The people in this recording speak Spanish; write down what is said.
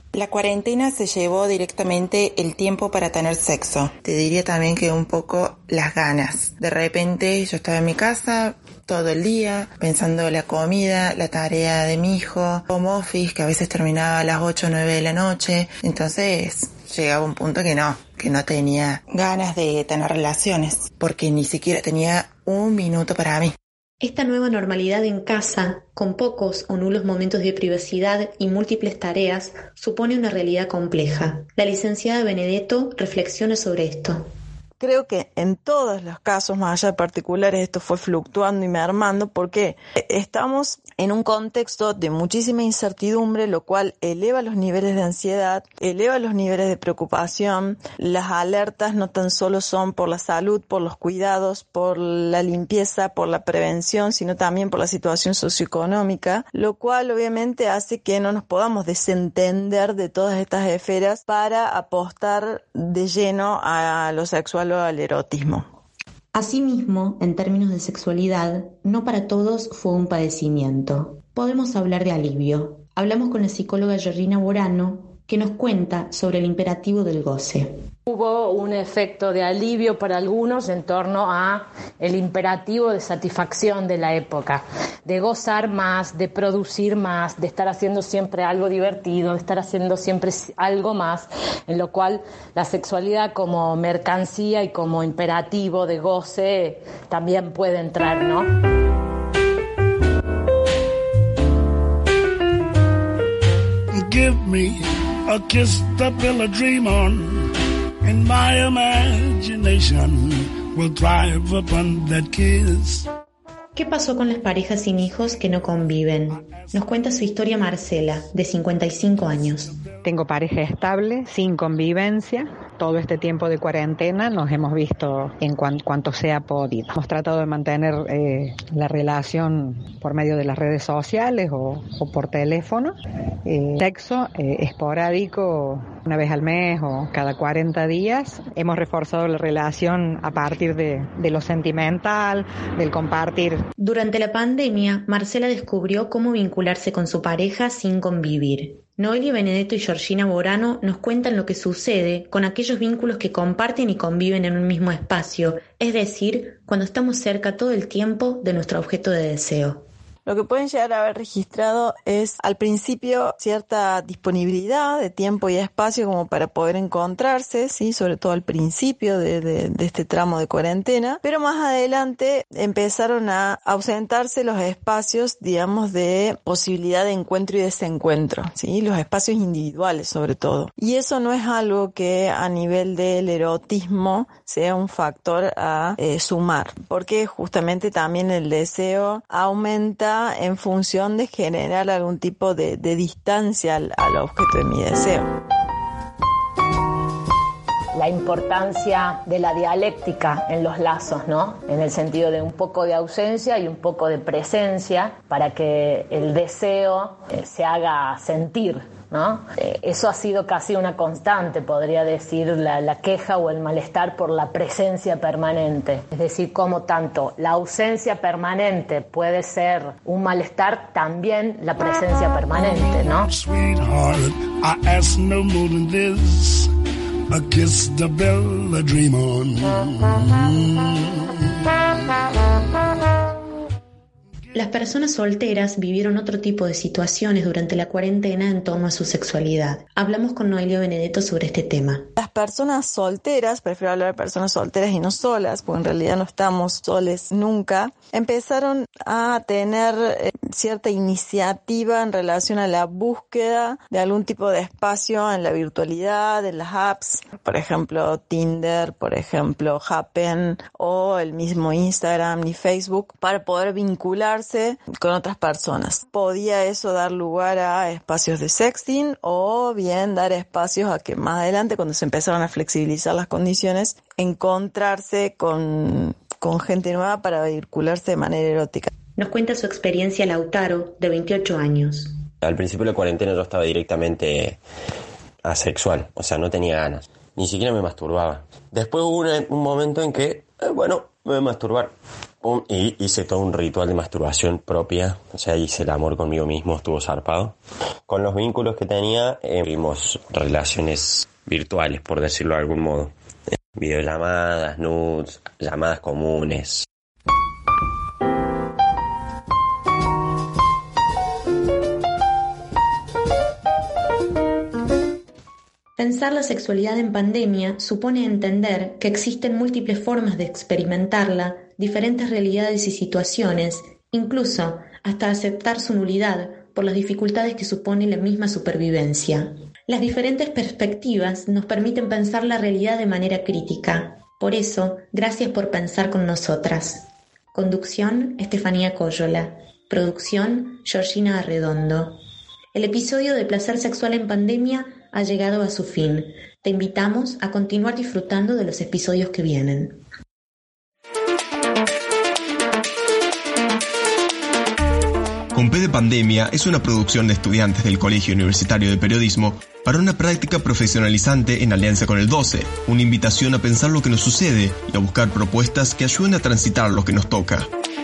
La cuarentena se llevó directamente el tiempo para tener sexo. Te diría también que un poco las ganas. De repente yo estaba en mi casa todo el día pensando la comida, la tarea de mi hijo, home office que a veces terminaba a las 8 o 9 de la noche. Entonces llegaba un punto que no, que no tenía ganas de tener relaciones porque ni siquiera tenía un minuto para mí. Esta nueva normalidad en casa, con pocos o nulos momentos de privacidad y múltiples tareas, supone una realidad compleja. La licenciada Benedetto reflexiona sobre esto. Creo que en todos los casos, más allá de particulares, esto fue fluctuando y mermando porque estamos en un contexto de muchísima incertidumbre, lo cual eleva los niveles de ansiedad, eleva los niveles de preocupación. Las alertas no tan solo son por la salud, por los cuidados, por la limpieza, por la prevención, sino también por la situación socioeconómica, lo cual obviamente hace que no nos podamos desentender de todas estas esferas para apostar de lleno a lo sexual al erotismo. Asimismo, en términos de sexualidad, no para todos fue un padecimiento. Podemos hablar de alivio. Hablamos con la psicóloga Georgina Borano, que nos cuenta sobre el imperativo del goce. Hubo un efecto de alivio para algunos en torno a el imperativo de satisfacción de la época, de gozar más, de producir más, de estar haciendo siempre algo divertido, de estar haciendo siempre algo más, en lo cual la sexualidad como mercancía y como imperativo de goce también puede entrar, ¿no? Give me a kiss to build a dream on, and. ¿Qué pasó con las parejas sin hijos que no conviven? Nos cuenta su historia Marcela, de 55 años. Tengo pareja estable, sin convivencia. Todo este tiempo de cuarentena nos hemos visto en cuanto sea podido. Hemos tratado de mantener eh, la relación por medio de las redes sociales o, por teléfono. Eh, sexo eh, esporádico una vez al mes o cada 40 días. Hemos reforzado la relación a partir de, de lo sentimental, del compartir. Durante la pandemia, Marcela descubrió cómo vincularse con su pareja sin convivir. Noelia Benedetto y Georgina Borano nos cuentan lo que sucede con aquellos vínculos que comparten y conviven en un mismo espacio, es decir, cuando estamos cerca todo el tiempo de nuestro objeto de deseo. Lo que pueden llegar a haber registrado es al principio cierta disponibilidad de tiempo y espacio como para poder encontrarse, sí, sobre todo al principio de, este tramo de cuarentena, pero más adelante empezaron a ausentarse los espacios, digamos, de posibilidad de encuentro y desencuentro, sí, los espacios individuales sobre todo. Y eso no es algo que a nivel del erotismo sea un factor a eh, sumar, porque justamente también el deseo aumenta en función de generar algún tipo de, de distancia al, al objeto de mi deseo la importancia de la dialéctica en los lazos, ¿no? En el sentido de un poco de ausencia y un poco de presencia para que el deseo eh, se haga sentir, ¿no? Eh, eso ha sido casi una constante, podría decir, la, la, queja o el malestar por la presencia permanente. Es decir, como tanto la ausencia permanente puede ser un malestar, también la presencia permanente, ¿no? Sweetheart, I ask no more than this. A kiss the bell, a dream on. Las personas solteras vivieron otro tipo de situaciones durante la cuarentena en torno a su sexualidad. Hablamos con Noelia Benedetto sobre este tema. Las personas solteras, prefiero hablar de personas solteras y no solas, porque en realidad no estamos soles nunca, empezaron a tener eh, cierta iniciativa en relación a la búsqueda de algún tipo de espacio en la virtualidad, en las apps, por ejemplo Tinder, por ejemplo Happen o el mismo Instagram y Facebook, para poder vincularse con otras personas. Podía eso dar lugar a espacios de sexting o bien dar espacios a que más adelante, cuando se empezaron a flexibilizar las condiciones, encontrarse con, con gente nueva para vincularse de manera erótica. Nos cuenta su experiencia Lautaro, de 28 años. Al principio de la cuarentena yo estaba directamente asexual, o sea, no tenía ganas. Ni siquiera me masturbaba. Después hubo un, un momento en que, eh, bueno, me voy a masturbar. Y hice todo un ritual de masturbación propia, o sea, hice el amor conmigo mismo, estuvo zarpado. Con los vínculos que tenía, eh, tuvimos relaciones virtuales, por decirlo de algún modo. Videollamadas, nudes, llamadas comunes. Pensar la sexualidad en pandemia supone entender que existen múltiples formas de experimentarla, diferentes realidades y situaciones, incluso hasta aceptar su nulidad por las dificultades que supone la misma supervivencia. Las diferentes perspectivas nos permiten pensar la realidad de manera crítica. Por eso, gracias por pensar con nosotras. Conducción, Estefanía Coyola. Producción, Georgina Arredondo. El episodio de Placer Sexual en Pandemia ha llegado a su fin. Te invitamos a continuar disfrutando de los episodios que vienen. Con de Pandemia es una producción de estudiantes del Colegio Universitario de Periodismo para una práctica profesionalizante en alianza con el 12, una invitación a pensar lo que nos sucede y a buscar propuestas que ayuden a transitar lo que nos toca.